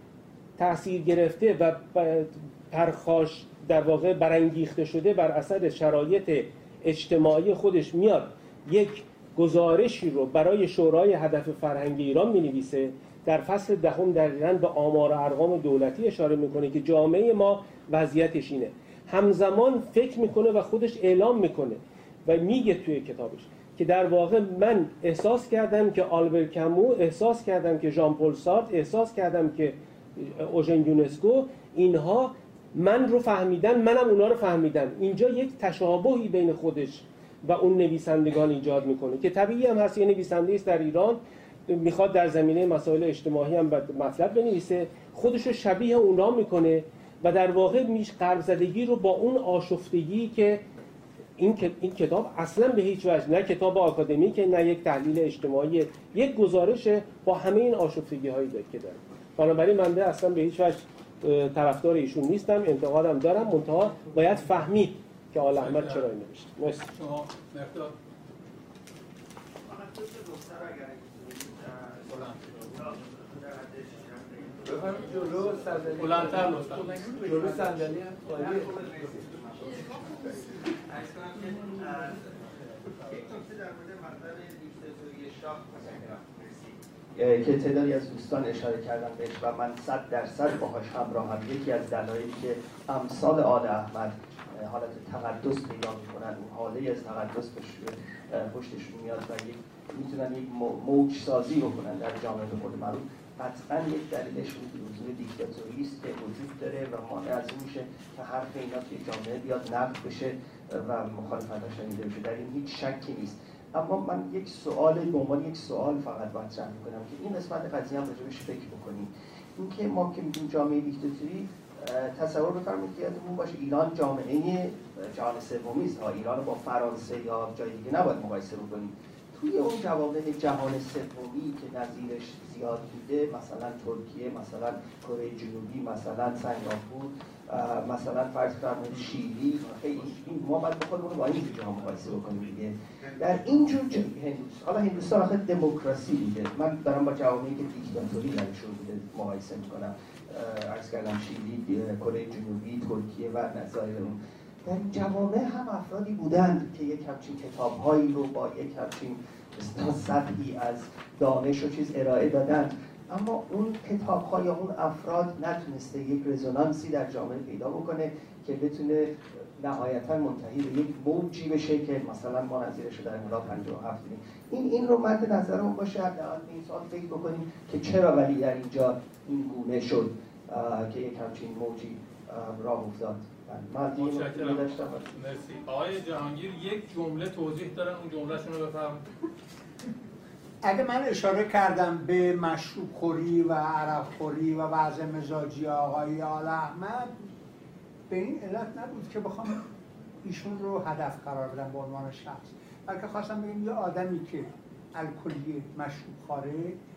تاثیر گرفته و پرخاش در واقع برانگیخته شده بر اثر شرایط اجتماعی خودش میاد. یک گزارشی رو برای شورای هدف فرهنگ ایران می نویسه در فصل دهم دقیقا به آمار و ارقام دولتی اشاره می‌کنه که جامعه ما وضعیتش اینه. همزمان فکر می‌کنه و خودش اعلام می‌کنه و میگه توی کتابش. که در واقع من احساس کردم که آلبر کمو احساس کردم که ژان پل سارت احساس کردم که اوژن یونسکو اینها من رو فهمیدن منم اونا رو فهمیدم اینجا یک تشابهی بین خودش و اون نویسندگان ایجاد می‌کنه که طبیعی هم هست. یه نویسنده است در ایران می‌خواد در زمینه مسائل اجتماعی هم مطلب بنویسه. خودش رو شبیه اونا می‌کنه و در واقع میش قرب زدگی رو با اون آشفتگی که این, این کتاب اصلا به هیچ وجه نه کتاب آکادمیکه نه یک تحلیل اجتماعی یک گزارشه با همه این آشفتگی هایی که داره. بنابراین من اصلا به هیچ وجه طرفدار ایشون نیستم انتقادم دارم. منتها باید فهمید که آل احمد چرا این نوشته. مرسی. شما جلو صندلی. بلندتر جلو صندلی. که تعدادی از دوستان اشاره کردن بهش و من صد درصد باهاش همراهم یکی از دلایلی که امثال آل احمد حالت تقدس پیدا می‌کنن اون حاله از تقدس پشتشون میاد و یک می‌تونن یک موج سازی بکنن در جامعه خود معروف. قطعا یک دلیلش حضور دیکتاتوری است که وجود داره و مانع از این میشه که حرف اینا توی جامعه بیاد نقد بشه و مخالفت شنیده بشه. در این هیچ شکی نیست. اما من یک سوال به عنوان یک سوال فقط مطرح می‌کنم که این قسمت قضیه هم راجبش فکر بکنیم اینکه ما که میگیم جامعه دیکتاتوری تصور بفرمایید که یادمون باشه ایران جامعه جهان سومی است ایران با فرانسه یا جای دیگه نباید مقایسه بکنیم توی اون جوامع جهان سومی که نظیرش زیاد بوده مثلا ترکیه مثلا کره جنوبی مثلا سنگاپور مثلا فرض فرمایید شیلی خیلی ما باید رو با این جا مقایسه بکنیم دیگه. در این جور حالا هندوستان آخه دموکراسی بوده من دارم با جوامعی که دیکتاتوری درشون بوده مقایسه می‌کنم. عرض کردم شیلی کره جنوبی ترکیه و نظایر اون. در جوامع هم افرادی بودند که یک همچین کتابهایی رو با یک همچین سطحی از دانش و چیز ارائه دادند. اما اون کتاب یا اون افراد نتونسته یک رزونانسی در جامعه پیدا بکنه که بتونه نهایتا منتهی به یک موجی بشه که مثلا ما نظیرش در انقلاب 57 دیدیم این این رو مد نظرمون باشه حداقل این سوال فکر بکنیم که چرا ولی در اینجا این گونه شد که یک همچین موجی راه افتاد. متشکرم. مرسی. آقای جهانگیر یک جمله توضیح دارن اون جملهشون رو بفرمایید. اگه من اشاره کردم به مشروب خوری و عرب خوری و وضع مزاجی آقای آل احمد به این علت نبود که بخوام ایشون رو هدف قرار بدم به عنوان شخص بلکه خواستم بگم یه آدمی که الکلی مشروب خاره